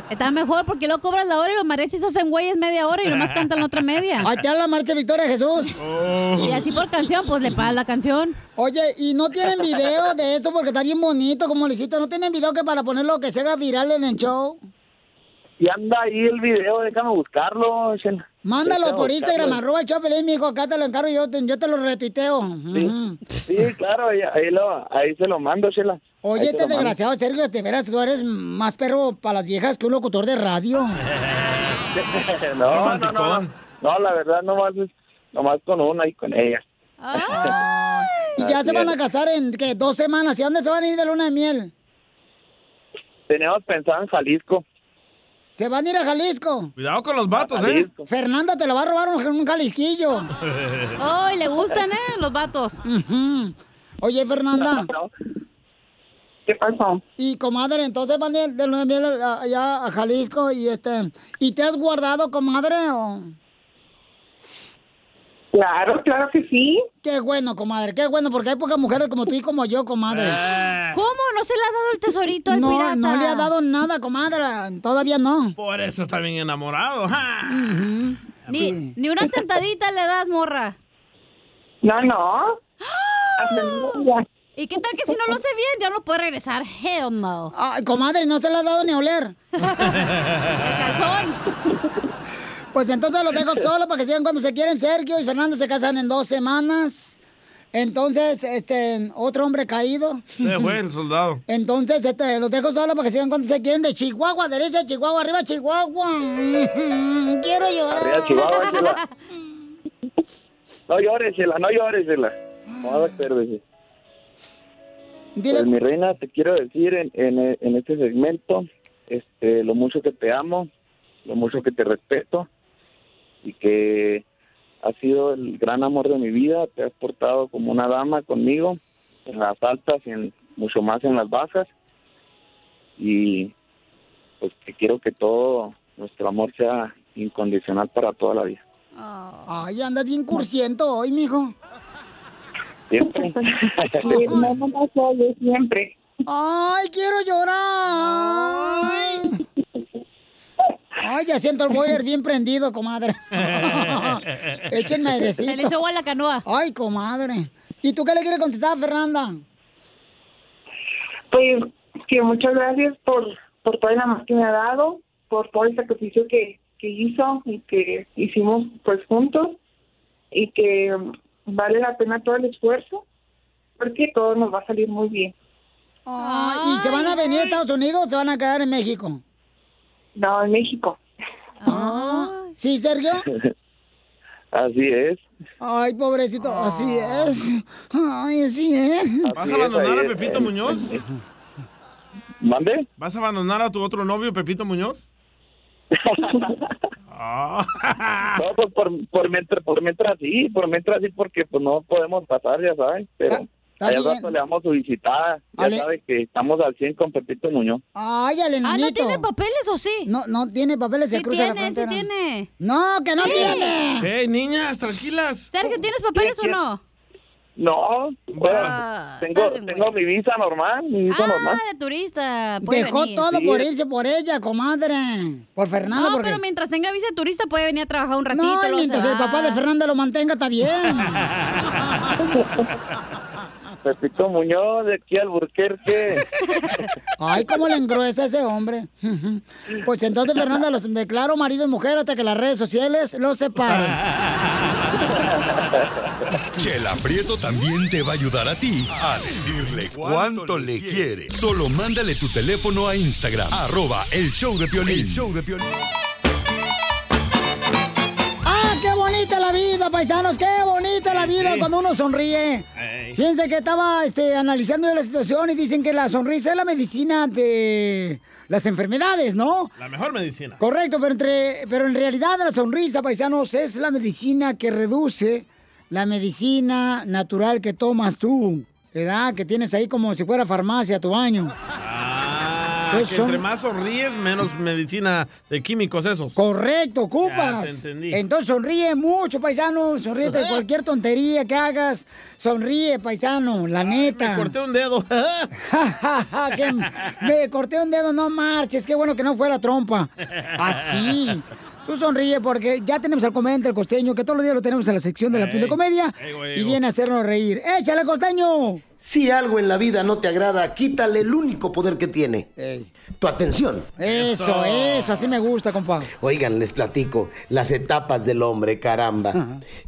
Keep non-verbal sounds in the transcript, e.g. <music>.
Está mejor porque luego cobras la hora y los mariachis hacen güeyes media hora y nomás cantan la otra media. Ahí está la marcha Victoria Jesús. Y así por canción, pues le pagas la canción. Oye, ¿y no tienen video de esto porque está bien bonito como lo hiciste? ¿No tienen video que para ponerlo que se haga viral en el show? y anda ahí el video déjame buscarlo Shela. Mándalo Déjame por buscarlo. Instagram, arroba el show de Pelín, mijo, acá te lo encargo, yo te, yo te lo retuiteo. sí, Ujú. Sí, claro ahí, ahí lo ahí se lo mando Shela Oye, Ahí se este lo mando. <laughs> desgraciado, Sergio, te verás, tú eres más perro para las viejas que un locutor <laughs> de radio. no, no, no, no. No, la verdad nomás es- nomás con una y con ella Y ya Así se van es. a casar en ¿qué? dos semanas. ¿Y a dónde se van a ir de luna de miel? teníamos pensado en Jalisco Se van a ir a Jalisco. Cuidado con los vatos, ¿eh? Jalisco. Fernanda te la va a robar un, un jalisquillo. Ay, le gustan, ¿eh? Los vatos. Ujú. Oye, <laughs> Fernanda. ¿Qué pasó? Y comadre, entonces van a ir de luna de miel a- allá a Jalisco y este. ¿Y te has guardado, comadre? o? Claro, claro que sí. Qué bueno, comadre, qué bueno, porque hay pocas mujeres como tú y como yo, comadre. ¿Cómo? ¿No se le ha dado el tesorito al no, pirata? No le ha dado nada, comadre. Todavía no. <laughs> Por eso está bien enamorado. <laughs> ¡ja! Ni, ni una tentadita le das, morra. No, no. Ah. ¿Y qué tal que si no lo hace bien ya no puede regresar? Hell no. Ay, comadre, no se le ha dado ni a oler. <laughs> Pues entonces los <laughs> dejo solo para que sigan cuando se quieren. Sergio y Fernando se casan en dos semanas. Entonces, este, otro hombre caído. Se fue el soldado. Entonces, este, los dejo solo para que sigan cuando se quieren. De Chihuahua, derecha, Chihuahua, arriba, Chihuahua. <laughs> Quiero llorar. Arriba Chihuahua, Chela. No llores, Chela, no llores, Chela. No hagas perderse. Pues mi reina, te quiero decir en, en, en este segmento este, lo mucho que te amo, lo mucho que te respeto y que has sido el gran amor de mi vida. Te has portado como una dama conmigo, en las altas y en, mucho más en las bajas. Y pues que quiero que todo nuestro amor sea incondicional para toda la vida. Oh. Ay, andas bien cursiento hoy, mijo. Siempre. Mi hermana más oye siempre. Ay, quiero llorar. Ay. Ay, ya siento el boiler bien prendido, <laughs> comadre. Échenme airecito. Se le hizo agua a la canoa. Ay, comadre. ¿Y tú qué le quieres contestar, Fernanda? Pues que muchas gracias por, por todo el amor que me ha dado, por todo el sacrificio que, que hizo y que hicimos pues juntos y que vale la pena todo el esfuerzo porque todo nos va a salir muy bien. Ay, Ah, ¿Y se van a venir a Estados Unidos o se van a quedar en México? No, en México. Ah, ¿Sí, Sergio? <laughs> Así es. Ay, pobrecito, así Ah. es. Ay, así es. ¿Vas Así es, a ahí abandonar a es, Pepito en- Muñoz? ¿Mande? ¿Vas a abandonar a tu otro novio, Pepito Muñoz? No, pues por, por mientras, por mientras sí, por mientras sí, porque pues no podemos pasar, ya saben, pero está allá bien. rato le damos su visitada, ya Ale- sabe que estamos al 100 con Pepito Muñoz. Ay, Alenito. Ah, ¿no tiene papeles o sí? No, no tiene papeles de Sí cruza la tiene, sí frontera. tiene. No, que no Sí. tiene. Hey, niñas, tranquilas. Sergio, ¿tienes papeles o no? No, bueno, Ah, tengo, tengo mi visa normal, mi visa normal. Ah, de turista. puede Dejó venir. todo por irse por ella, comadre. Por Fernanda, No, porque... pero mientras tenga visa de turista puede venir a trabajar un ratito. No, y luego se mientras el va. papá de Fernanda lo mantenga, está bien. <laughs> Pepito Muñoz, de aquí al Burquerque. Ay, cómo le engruesa ese hombre. <laughs> Pues entonces, Fernanda, los declaro marido y mujer hasta que las redes sociales los separen. <laughs> Chela Prieto también te va a ayudar a ti a decirle cuánto le quiere. Solo mándale tu teléfono a Instagram, arroba el show de Piolín. ¡Ah, qué bonita la vida, paisanos! ¡Qué bonita la vida sí. cuando uno sonríe! Ey. Fíjense que estaba este, analizando yo la situación y dicen que la sonrisa es la medicina de las enfermedades, ¿no? La mejor medicina. Correcto, pero, entre, pero en realidad la sonrisa, paisanos, es la medicina que reduce la medicina natural que tomas tú, ¿verdad? Que tienes ahí como si fuera farmacia tu baño. Ah, Pues que son- entre más sonríes, menos medicina de químicos esos. Correcto, Ya, te ocupas. Eh, entendí. Entonces sonríe mucho, paisano. Sonríe de cualquier tontería que hagas. Sonríe, paisano, la neta. Me corté <laughs> un dedo. me corté un dedo, no marches. Qué bueno que no fue la trompa. Así. Tú sonríe porque ya tenemos al comediante, el costeño, que todos los días lo tenemos en la sección de la Ey, pila de comedia. ego, Y ego. viene a hacernos reír. ¡Échale, costeño! Si algo en la vida no te agrada, quítale el único poder que tiene. Tu atención. Eso, eso, así me gusta, compa. Oigan, les platico las etapas del hombre, caramba.